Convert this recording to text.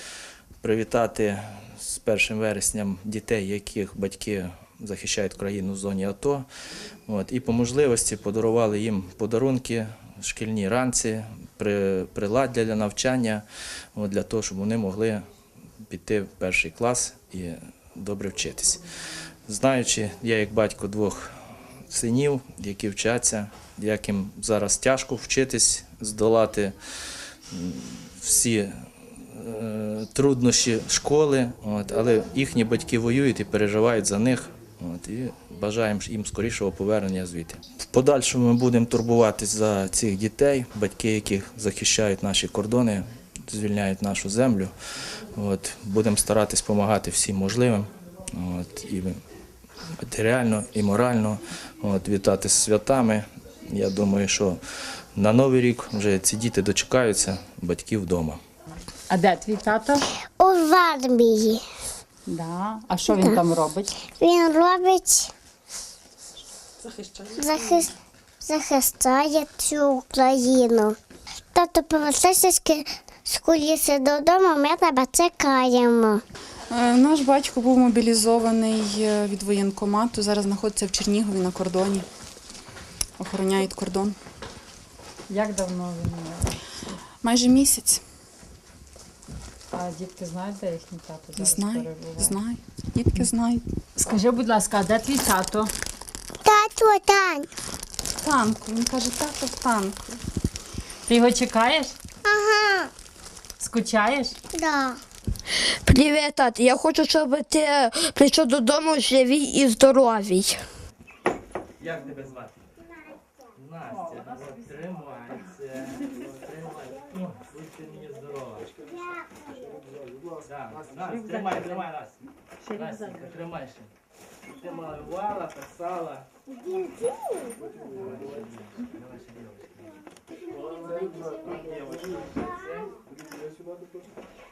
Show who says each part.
Speaker 1: привітати з 1 вересням дітей, яких батьки захищають країну в зоні АТО. От, і по можливості подарували їм подарунки, шкільні ранці, при, приладдя для навчання, от, для того, щоб вони могли піти в перший клас і добре вчитись. Знаючи, я як батько двох синів, які вчаться, як їм зараз тяжко вчитись, здолати всі е, труднощі школи, от, але їхні батьки воюють і переживають за них. От, і бажаємо їм скорішого повернення звідти. В подальшому ми будемо турбуватись за цих дітей, батьки, які захищають наші кордони, звільняють нашу землю. От, будемо старатись допомагати всім можливим. От, і матеріально і морально. От, вітати з святами. Я думаю, що на Новий рік вже ці діти дочекаються батьків вдома.
Speaker 2: А де твій тато?
Speaker 3: У армії.
Speaker 2: Да. А що він там робить?
Speaker 3: Він робить захист, захищає цю Україну. Тато повертайся з куліси додому, ми тебе чекаємо.
Speaker 4: Е, Наш батько був мобілізований е, від воєнкомату. Зараз знаходиться в Чернігові на кордоні. Охороняють кордон.
Speaker 2: Як давно він?
Speaker 4: Майже місяць.
Speaker 2: А дітки знають, де їхній тато зараз
Speaker 4: Знаю,
Speaker 2: перебуває?
Speaker 4: знаю. Дітки знають.
Speaker 2: Скажи, будь ласка, а де твій тато?
Speaker 3: Тату, Тань.
Speaker 4: В танку. Він каже, тато в танку.
Speaker 2: Ти його чекаєш?
Speaker 3: Ага,
Speaker 2: Скучаєш?
Speaker 3: да.
Speaker 5: Привіт, тат. Я хочу, щоб ти прийшов додому живий і здоровий.
Speaker 1: Як тебе звати? Настя, ну, Настя, тримайся, тримайся. О, мені здорова. Настя, тримай, тримай, Настя. Настя, тримай. Ти малювала, писала. Дівчинка.